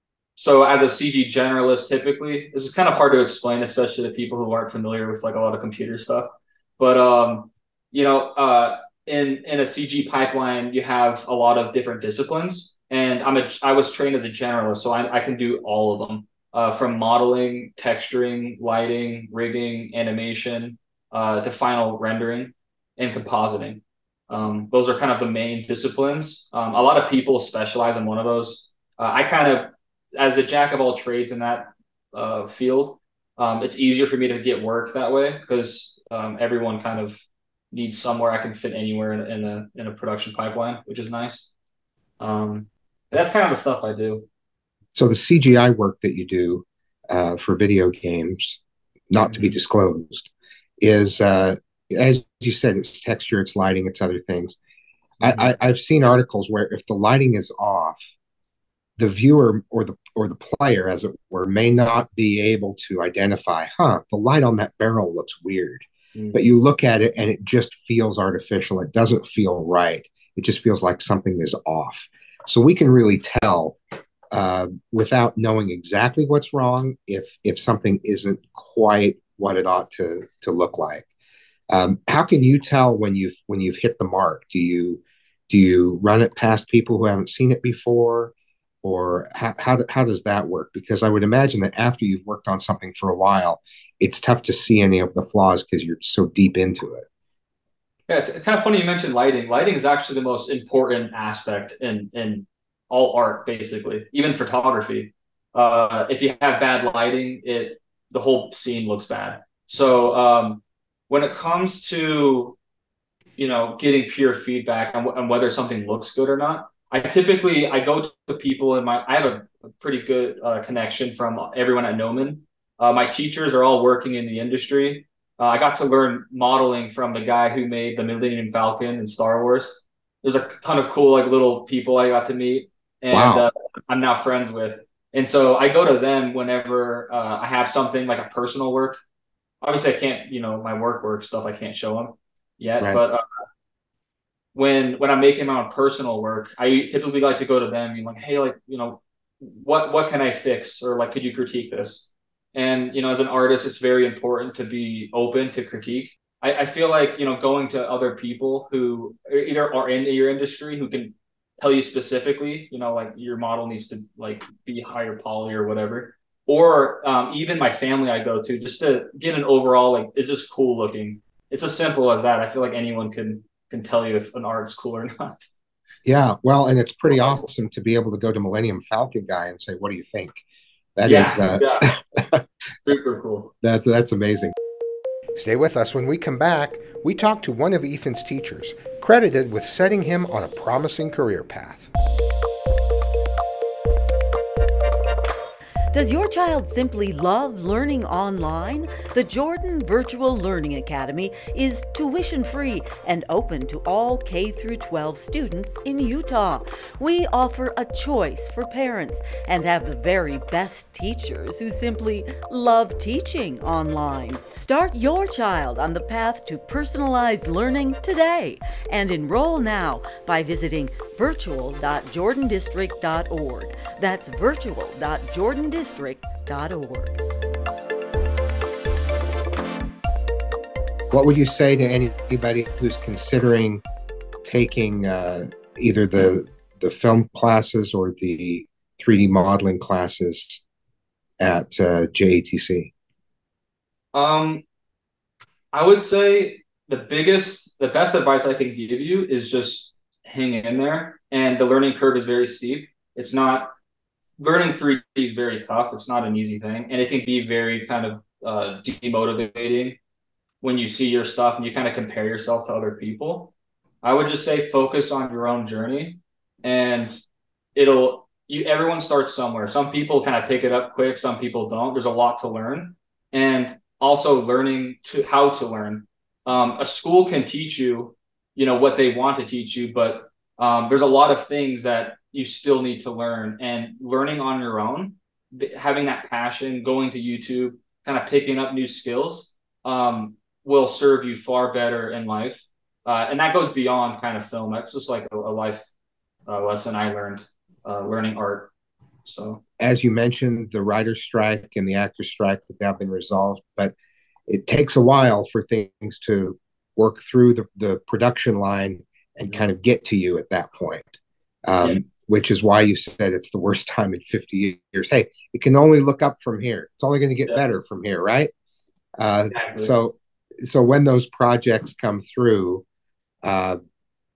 so as a CG generalist, typically, this is kind of hard to explain, especially to people who aren't familiar with like a lot of computer stuff. But um, you know, uh, in in a CG pipeline, you have a lot of different disciplines, and I'm a I was trained as a generalist, so I, I can do all of them, uh, from modeling, texturing, lighting, rigging, animation, uh, to final rendering and compositing. Um, those are kind of the main disciplines. Um, a lot of people specialize in one of those. Uh, I kind of as the jack of all trades in that uh, field, um, it's easier for me to get work that way because um, everyone kind of needs somewhere I can fit anywhere in, in a in a production pipeline, which is nice. Um, that's kind of the stuff I do. So the CGI work that you do uh, for video games, not to be disclosed, is uh, as you said, it's texture, it's lighting, it's other things. I, I, I've seen articles where if the lighting is off, the viewer or the or the player, as it were, may not be able to identify, huh, the light on that barrel looks weird. Mm. But you look at it and it just feels artificial. It doesn't feel right. It just feels like something is off. So we can really tell uh, without knowing exactly what's wrong if if something isn't quite what it ought to to look like. Um, how can you tell when you've when you've hit the mark? Do you do you run it past people who haven't seen it before? or how, how, how does that work? Because I would imagine that after you've worked on something for a while, it's tough to see any of the flaws because you're so deep into it. Yeah, it's kind of funny you mentioned lighting. Lighting is actually the most important aspect in in all art, basically, even photography. Uh, if you have bad lighting, it the whole scene looks bad. So um, when it comes to you know getting pure feedback on, on whether something looks good or not, I typically I go to people in my I have a, pretty good uh, connection from everyone at Gnomon. Uh, my teachers are all working in the industry. Uh, I got to learn modeling from the guy who made the Millennium Falcon and Star Wars. There's a ton of cool like little people I got to meet, and Wow. uh, I'm now friends with. And so I go to them whenever uh, I have something like a personal work. Obviously, I can't, you know, my work work stuff I can't show them yet, Right. but uh, when when I'm making my own personal work, I typically like to go to them and be like, hey, like, you know, what what can I fix or like could you critique this? And you know, as an artist, it's very important to be open to critique. I, I feel like you know going to other people who either are in your industry who can tell you specifically, you know, like your model needs to like be higher poly or whatever, or um, even my family I go to just to get an overall like, is this cool looking? It's as simple as that. I feel like anyone can can tell you if an art's cool or not. Yeah, well, and it's pretty awesome to be able to go to Millennium Falcon guy and say, "What do you think?" That is yeah, uh, yeah. super cool. that's that's amazing. Stay with us when we come back. We talk to one of Ethan's teachers, credited with setting him on a promising career path. Does your child simply love learning online? The Jordan Virtual Learning Academy is tuition free and open to all K through 12 students in Utah. We offer a choice for parents and have the very best teachers who simply love teaching online. Start your child on the path to personalized learning today and enroll now by visiting virtual.jordandistrict.org. That's virtual.jordandistrict.org. What would you say to anybody who's considering taking uh, either the the film classes or the 3D modeling classes at uh, JATC? Um, I would say the biggest, the best advice I can give you is just hang in there. And the learning curve is very steep. It's not learning 3D is very tough. It's not an easy thing, and it can be very kind of uh, demotivating when you see your stuff and you kind of compare yourself to other people. I would just say focus on your own journey, and it'll you. Everyone starts somewhere. Some people kind of pick it up quick. Some people don't. There's a lot to learn, and also learning to how to learn. Um, a school can teach you, you know, what they want to teach you, but um, there's a lot of things that you still need to learn. And learning on your own having that passion going to youtube kind of picking up new skills um, will serve you far better in life. Uh, and that goes beyond kind of film. That's just like a, a life uh, lesson i learned uh, learning art. So. As you mentioned the writer's strike and the actor's strike have now been resolved but it takes a while for things to work through the, the production line and kind of get to you at that point. Um, which is why you said it's the worst time in 50 years. Hey, it can only look up from here. It's only going to get yeah. better from here, right? Uh, exactly. So, so when those projects come through, uh,